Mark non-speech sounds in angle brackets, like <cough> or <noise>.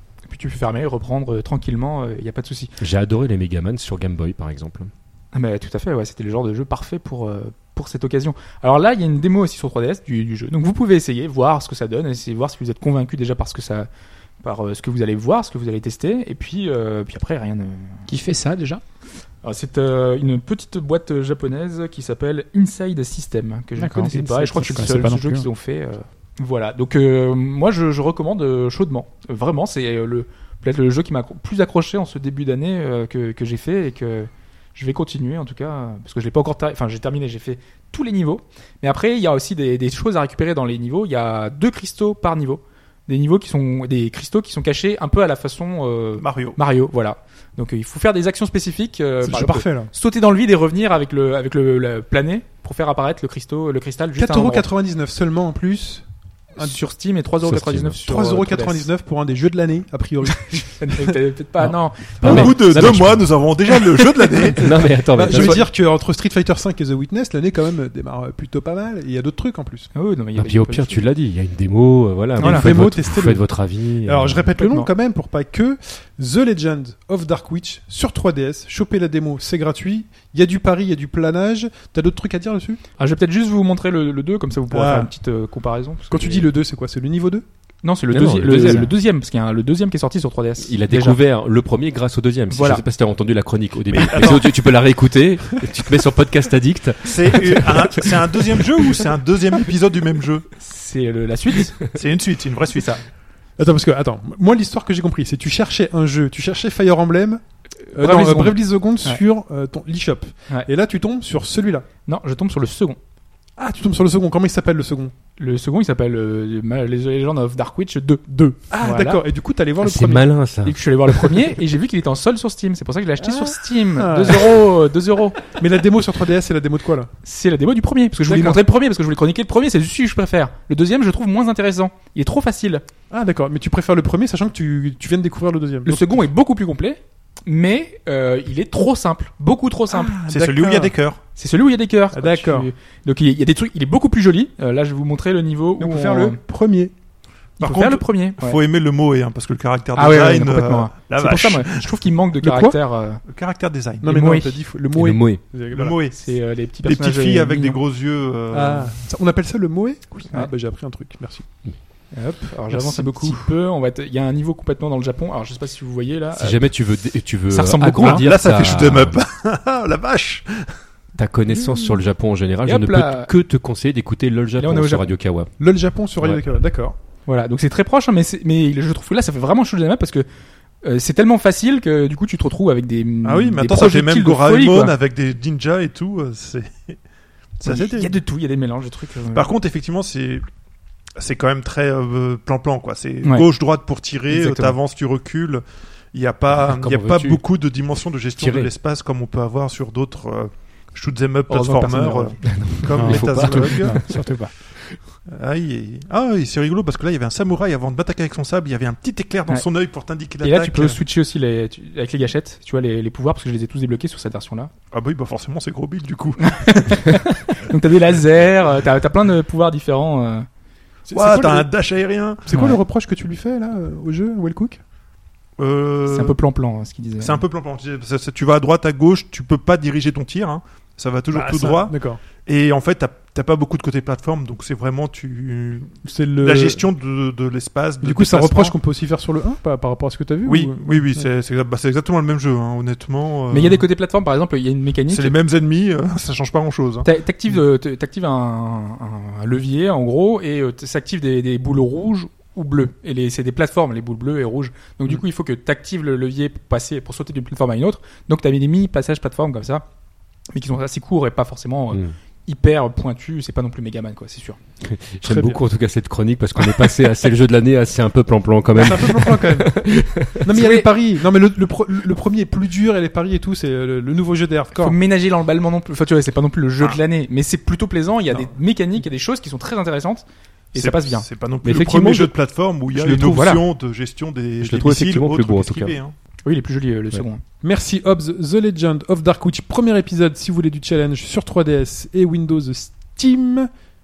Et puis, tu peux fermer, reprendre euh, tranquillement. Il n'y a pas de souci. J'ai adoré les Megaman sur Game Boy, par exemple. Ah bah, tout à fait, ouais, c'était le genre de jeu parfait pour, euh, pour cette occasion. Alors là, il y a une démo aussi sur 3DS du, du jeu. Donc vous pouvez essayer, voir ce que ça donne, essayer de voir si vous êtes convaincu déjà par ce que ça par euh, ce que vous allez voir, ce que vous allez tester, et puis, euh, puis après rien. ne- Qui fait ça déjà Alors, C'est euh, une petite boîte euh, japonaise qui s'appelle Inside System que je ne D'accord, connaissais pas, et je crois que je Inside suis System, je connaissais le seul pas non jeu plus. hein. qu'ils ont fait. euh, voilà, donc euh, moi je, je recommande euh, chaudement. Euh, Vraiment, c'est euh, le peut-être le jeu qui m'a accro- plus accroché en ce début d'année euh, que, que j'ai fait et que je vais continuer en tout cas euh, parce que je l'ai pas encore ter- enfin j'ai terminé, j'ai fait tous les niveaux. Mais après il y a aussi des, des choses à récupérer dans les niveaux. Il y a deux cristaux par niveau, des niveaux qui sont des cristaux qui sont cachés un peu à la façon euh, Mario. Mario. Voilà. Donc euh, il faut faire des actions spécifiques. euh, C'est le par jeu exemple, bah, parfait là. sauter dans le vide et revenir avec le avec le, le plané pour faire apparaître le cristaux le cristal juste à un endroit. 4,99€ seulement en plus. sur Steam et 3,99€ sur euh, <laughs> 3,99€ pour un des jeux de l'année, a priori. peut-être pas non, Non, Au mais- bout de non, mais deux je- mois, nous avons déjà le jeu de l'année. <laughs> non mais Ah attends, Bah, mais je veux t'as- dire qu'entre Street Fighter V et The Witness, l'année quand même démarre euh, plutôt pas mal. Et il y a d'autres trucs en plus. Ah oui, non, mais il y Ah, avait puis au pas pire, de- tu l'as dit, il y a une démo, euh, voilà. vous Voilà, faites démo, votre- vous testez-le. faites votre avis. Alors euh, je répète le nom complètement. quand même pour pas que The Legend of Dark Witch sur 3DS. Chopez la démo, c'est gratuit. Il y a du pari, il y a du planage. T'as d'autres trucs à dire dessus Ah, je vais peut-être juste vous montrer le, le 2 comme ça vous pourrez Ah. faire une petite euh, comparaison parce Quand que tu j'ai- dis le 2, c'est quoi C'est le niveau 2 non c'est le, Non, non, deuxi- le le, deuxième. le deuxième parce qu'il y a un- le deuxième qui est sorti sur 3DS Il a déjà. découvert le premier grâce au deuxième. Si- Voilà. Je sais pas si t'as entendu la chronique au début. Mais sinon, tu, tu peux la réécouter. et tu te mets sur Podcast Addict. <laughs> C'est un, c'est un deuxième jeu ou c'est un deuxième épisode du même jeu c'est le- la suite C'est une suite, c'est une vraie c'est suite. ça Attends, parce que, attends, moi l'histoire que j'ai compris, c'est tu cherchais un jeu, tu cherchais Fire Emblem, euh, Bravely non, euh, Second. Bravely Second Ouais. sur euh, ton l'eShop. Ouais. Et là, tu tombes sur celui-là. non je tombe sur le second Ah, tu tombes sur le second. Comment il s'appelle le second le second il s'appelle euh, Ma- Les Legends of Dark Witch 2 2 Ah, d'accord. Et du coup, t'allais voir le C'est premier. malin ça. et que je suis allé voir le premier et j'ai vu qu'il était en solde sur Steam c'est pour ça que je l'ai acheté sur Steam Ah. 2 euros euh, 2 euros Mais la démo sur 3DS, c'est la démo de quoi là c'est la démo du premier parce que je voulais D'accord. montrer le premier parce que je voulais chroniquer le premier c'est celui que je préfère le deuxième je le trouve moins intéressant il est trop facile Ah, d'accord. Mais tu préfères le premier, sachant que tu, tu viens de découvrir le deuxième. le second est beaucoup plus complet mais euh, il est trop simple beaucoup trop simple C'est celui où il y a des cœurs. c'est celui où il y a des cœurs Ah, d'accord. Tu- donc il y a- il y a des trucs il est beaucoup plus joli Euh, là je vais vous montrer le niveau Donc, où on peut faire on- le premier. il Par faut contre, faire le premier Ouais. Faut aimer le mot et hein, parce que le caractère ah ouais, ouais, design. non, complètement. euh, la c'est pour vache. ça moi, je trouve qu'il manque de quoi caractère euh, Le caractère design. Non, Les mais non, Moé. t'as dit f- le Et Moé. le Moé. Le Voilà. mot est. c'est euh, les petits Des personnages petites filles euh, avec des mignons. gros yeux. euh, Ah, ça- on appelle ça le Moé Ah, Ouais. bah j'ai appris un truc, merci. Hop, alors Merci j'avance un petit peu. On va être- Il y a un niveau complètement dans le Japon. Alors je sais pas si vous voyez là. Si Euh, jamais tu veux, dé- tu veux Ça ressemble beaucoup, agrandir Là, ça ta- fait shoot'em up. <laughs> Ah, la vache Ta connaissance sur le Japon en général, Et je hop ne peux là. que te conseiller d'écouter LOL Japon on est au sur Japon. Radio Kawa. LOL Japon sur Radio Ouais. Kawa, d'accord. Voilà, donc c'est très proche, hein, mais, c'est- mais je trouve que là, ça fait vraiment shoot'em up parce que euh, c'est tellement facile que du coup, tu te retrouves avec des. Ah oui, Mm. des maintenant ça fait projectiles même de folie, quoi. Goraemon avec des ninjas et tout. euh, C'est. <laughs> c'est assez Il y a de tout, il y a des mélanges de trucs. euh, Par contre, effectivement, c'est c'est quand même très euh, plan-plan quoi. C'est Ouais. gauche droite pour tirer, euh, Exactement. t'avances, tu recules. Il n'y a pas il y a Comment pas veux-tu beaucoup de dimensions de gestion tirer de l'espace comme on peut avoir sur d'autres euh, shoot 'em up Heureusement, personne platformers ne euh, <laughs> comme Non, il faut pas. Metazog. Surtout pas. Ah, il est- ah, oui, c'est rigolo parce que là il y avait un samouraï avant de m'attaquer avec son sable, il y avait un petit éclair dans Ouais. son œil pour et t'indiquer l'attaque. euh, là, tu peux switcher aussi les, tu- avec les gâchettes, tu vois, les, les pouvoirs, parce que je les ai tous débloqués sur cette version-là. Ah bah oui, bah forcément c'est gros build du coup. Donc, t'as des lasers, euh, t'as as plein de pouvoirs différents. euh. C'est Ouah, c'est t'as quoi, un le... dash aérien. c'est quoi Ouais. le reproche que tu lui fais là euh, au jeu, Wellcook Euh, C'est un peu plan-plan, hein, ce qu'ils disait. C'est un peu plan-plan. C'est- c'est- Tu vas à droite, à gauche, tu peux pas diriger ton tir. hein. ça va toujours Bah, tout ça, droit. D'accord. Et en fait, t'as- t'as pas beaucoup de côté plateforme, donc c'est vraiment tu C'est le. la gestion de, de l'espace. de Euh, Du coup, ça déplacement. reproche qu'on peut aussi faire sur le 1 par, par rapport à ce que t'as vu Oui, ou- oui, oui, c'est c'est- bah, c'est exactement le même jeu, hein, honnêtement. euh, Mais il y a des côtés plateforme, par exemple, il y a une mécanique. C'est les mêmes ennemis, euh, <laughs> ça change pas grand chose. T'a- T'actives, euh, t- t'actives un, un- un levier en gros et euh, t- s'activent des, des boules rouges ou bleues. Et les- c'est des plateformes, les boules bleues et rouges. Donc du coup, il faut que t'actives le levier pour passer, pour sauter d'une plateforme à une autre. Donc t'as mis des mini passages plateforme comme ça, mais qui sont assez courts et pas forcément euh, Mm. hyper pointus. C'est pas non plus Megaman quoi, c'est sûr. Très J'aime bien. beaucoup en tout cas cette chronique parce qu'on est passé à c'est le jeu de l'année, à c'est un peu plan-plan quand même. C'est un peu plan quand même. non, mais il y a Oui. les paris. Non, mais le, le, pro- le premier est plus dur et les paris et tout, c'est le, le nouveau jeu des hardcore. Faut ménager l'emballement non plus. Enfin, tu vois, c'est pas non plus le jeu de l'année, mais c'est plutôt plaisant. Il y a des mécaniques, il y a des choses qui sont très intéressantes et ça C'est- passe bien. C'est pas non plus Mais le effectivement, premier je- jeu de plateforme où il y a je une le trouve, voilà. option de gestion des, Je le des trouve missiles effectivement autres plus beau, en qu'esquivés, tout hein. Oui, il est plus joli euh, le second. Merci Hobbs, The Legend of Dark Witch, premier épisode si vous voulez du challenge sur 3DS et Windows Steam.